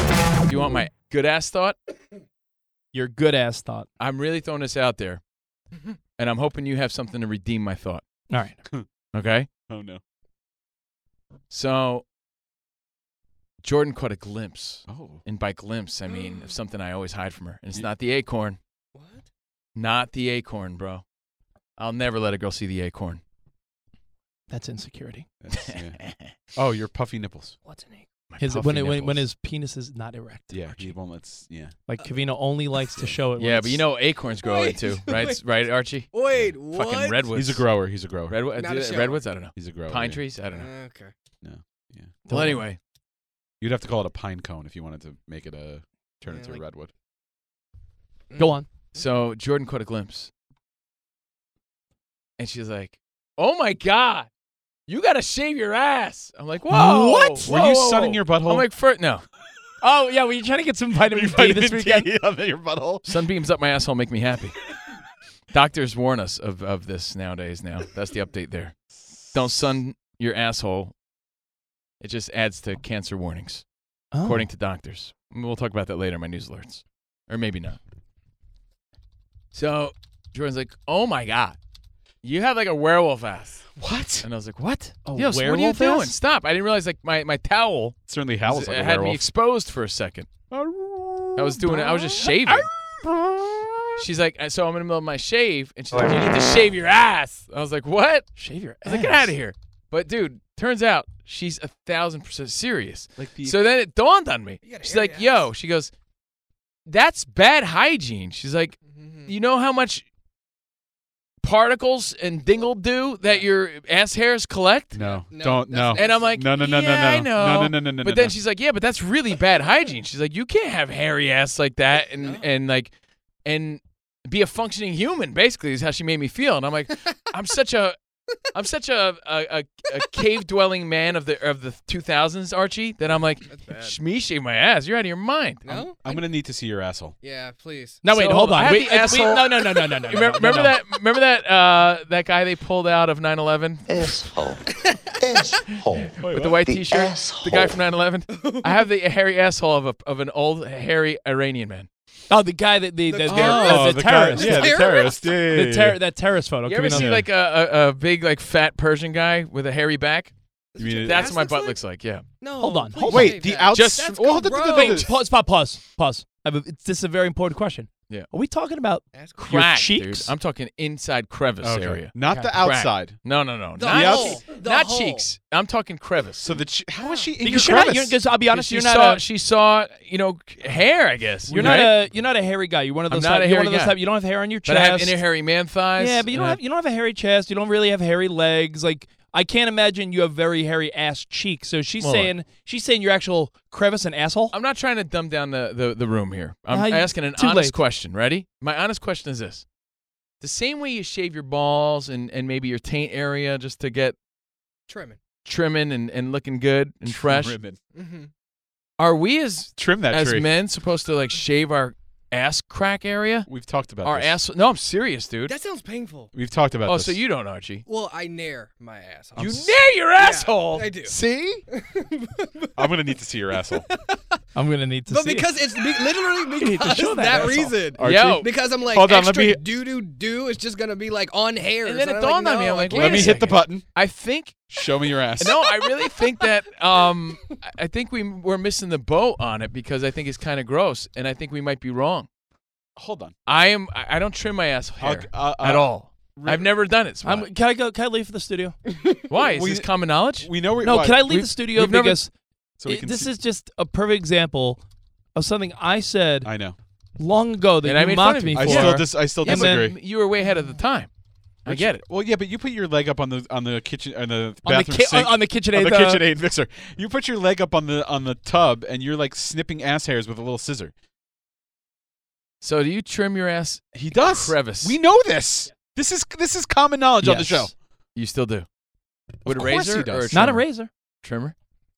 Do you want my good ass thought? Your good ass thought. I'm really throwing this out there, and I'm hoping you have something to redeem my thought. All right. Okay. Oh no. So Jordan caught a glimpse, Oh. and by glimpse I mean of something I always hide from her, and it's not the acorn. What? Not the acorn, bro. I'll never let a girl see the acorn. That's insecurity. Oh, your puffy nipples. My His puffy when, it, when when nipples. his penis is not erect. Yeah, he won't let. us Yeah. Like Cavino only likes to show it. when Yeah, but it's- you know acorns grow Wait, into right, wait. right, Archie. Wait, what? Fucking redwoods. He's a grower. He's a grower. Redwood, Not a Uh, shower. redwoods. I don't know. He's a grower. Pine yeah. trees. I don't know. Eh, Okay. Well, anyway, You'd have to call it a pine cone if you wanted to make it a turn Yeah, into like- a redwood. go on. So Jordan caught a glimpse. And she's like, Oh my God, you got to shave your ass. I'm like, Whoa. What? Were Whoa, you whoa, sunning whoa." your butthole? I'm like, "Fir- No. Oh yeah, were you trying to get some vitamin D this weekend? your butthole. Sunbeams up my asshole make me happy. Doctors warn us of, of this nowadays now. That's the update there. Don't sun your asshole. It just adds to cancer warnings, Oh. according to doctors. We'll talk about that later in my news alerts. Or maybe not. So Jordan's like, Oh my God, you have like a werewolf ass. What? And I was like, "What? A Yes, what are you werewolf doing? ass? Stop!" I didn't realize like my my towel certainly howls was- like a had me werewolf. exposed for a second. I was doing it. I was just shaving. She's like, "Uh, so I'm in the middle of my shave, and she's Oh, like, "You need to shave your ass." I was like, "What?" shave your I ass. was like, "Get out of here!" But dude, turns out she's a thousand percent serious. Like the So then it dawned on me. You gotta She's air like, your ass. "Yo," she goes, "That's bad hygiene." She's like, Mm-hmm. "You know how much." Particles and dingle do that your ass hairs collect? no, No, don't no. that's- And I'm like, no, no, no, no, yeah, I no, know. no, no, no, no, But no, then no. she's like, yeah, but that's really bad hygiene. She's like, you can't have hairy ass like that, and No. and like, and be a functioning human. Basically, is how she made me feel. And I'm like, I'm such a, I'm such a a, a, a cave dwelling man of the of the 2000s, Archie. That I'm like, That's bad. "Sh- me shave my ass. You're out of your mind. No? I'm gonna need to see your asshole. Yeah, please. No wait, So, hold I on. have Wait, the uh, asshole- wait, no, no, no, no, no, no. You remember, no, remember no. that? Remember that? Uh, that guy they pulled out of 9/11 asshole. Asshole. with the white The T-shirt. The guy from 9/11. I have the hairy asshole of a, of an old hairy Iranian man. Oh, the guy that the the, the, terrorist. the, terrorist. Guy, yeah, Oh, the terrorist. Yeah, yeah, The yeah. ter- that terrorist photo. You ever Cavino- see like a, a, a big like fat Persian guy with a hairy back? You mean it- That's what my looks butt like- looks like. Yeah. No. Hold on, please hold shave Wait, the that. outs. Just- That's well, hold on, hold on, hold on. Wait, pause, pause, pause, pause. I have a, it's, this is a very important question. Yeah. Are we talking about That's gross. your Crack, cheeks? dude. I'm talking inside crevice Okay. area. Not the Okay. outside. No, no, no. The not hole. cheeks. The not hole. cheeks. I'm talking crevice. So the che- how is she in because your you're not. crevice? Because I'll be honest, she you're saw, not. a- she saw, you know, hair. I guess. You're right? not a you're not a hairy guy. You're one of I'm those. not type, a you're one hairy of those guy. type- You don't have hair on your But chest. I have inner hairy man thighs. Yeah, but you don't and have you don't have a hairy chest. You don't really have hairy legs. Like I can't imagine you have very hairy ass cheeks. So she's Well, saying she's saying your actual crevice and asshole. I'm not trying to dumb down the, the, the room here. I'm Nah, you- asking an too honest late. question. Ready? My honest question is this. The same way you shave your balls and, and maybe your taint area just to get Trimming. trimming and, and looking good and fresh. Ribbon. Mm-hmm. Are we as Trim that as tree. men supposed to like shave our ass crack area? We've talked about Our this. ass? No, I'm serious, dude. That sounds painful. We've talked about oh, this. so you don't, Archie? Well, I nair my ass. I'm you s- nair your asshole. I do. See? I'm gonna need to see your asshole. I'm gonna need to But see. it. because it's be- literally need to because show that, that, that's all. reason. Archie? Yo. Because I'm like Hold on, let extra me- do do do is just gonna be like on hair. And then so it I'm dawned like, on me, no, I'm I like, can't. Wait Let a me hit the second. button. I think. Show me your ass. No, I really think that um, I- I think we we're missing the boat on it because I think it's kind of gross, and I think we might be wrong. hold on. I am. I I don't trim my ass hair I'll- uh, at uh, all. re- I've never done it. Swat. I'm, can I go? Can I leave for the studio? Why is we- this common knowledge? We know where. No, why- can I leave we've- the studio we've never- because So we it- can this see- is just a perfect example of something I said I know. long ago that And I you made fun mocked of me you. for. I still dis- I still Yeah, but disagree. you were way ahead of the time. I get it. Well, yeah, but you put your leg up on the on the kitchen on the on the, bathroom ki- on, sink. on the kitchen on aid. the KitchenAid mixer. You put your leg up on the on the tub and you're like snipping ass hairs with a little scissor. So do you trim your ass He does. Crevice. We know this. This is this is common knowledge on the show. You still do. With a course razor he or a does. Not a trimmer? razor, Trimmer.